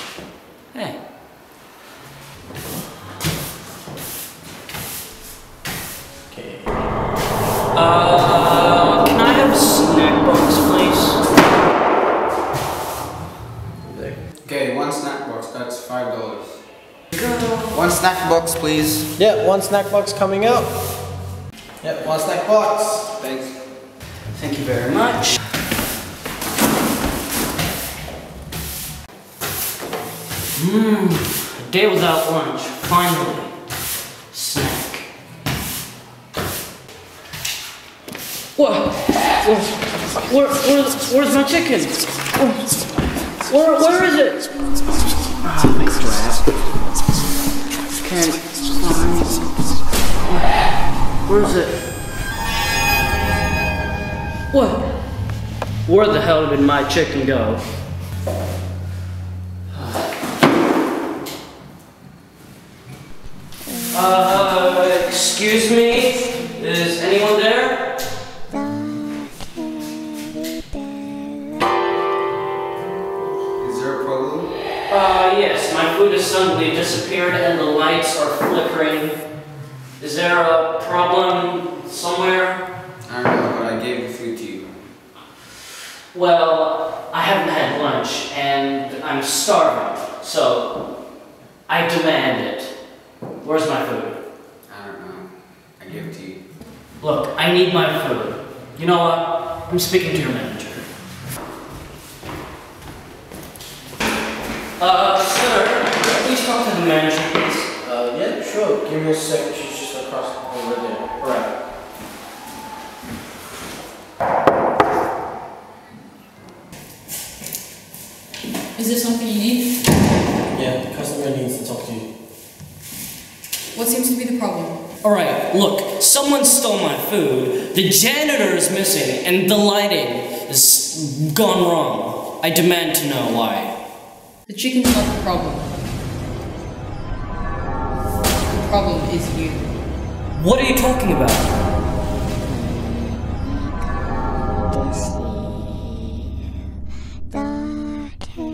Uh, can I have a snack box, please? Okay, one snack box. That's five dollars. One snack box, please. Yeah, one snack box coming up. Yeah, one snack box. Thanks. Thank you very much. Mmm, day without lunch. What? Where, where, where's, my chicken? Where, where is it? Ah, Can't find. Where is it? What? Where the hell did my chicken go? Uh, excuse me? Yes, my food has suddenly disappeared and the lights are flickering. Is there a problem somewhere? I don't know, but I gave the food to you. Well, I haven't had lunch and I'm starving, so I demand it. Where's my food? I don't know. I gave it to you. Look, I need my food. You know what? I'm speaking to your manager. Uh, sir, please talk to the manager, please. Uh, yeah, sure. Give me a sec. She's just across the hall over there. Alright. Is there something you need? Yeah, the customer needs to talk to you. What seems to be the problem? Alright, look, someone stole my food, the janitor is missing, and the lighting is gone wrong. I demand to know why. The chicken's not the problem. The problem is you. What are you talking about?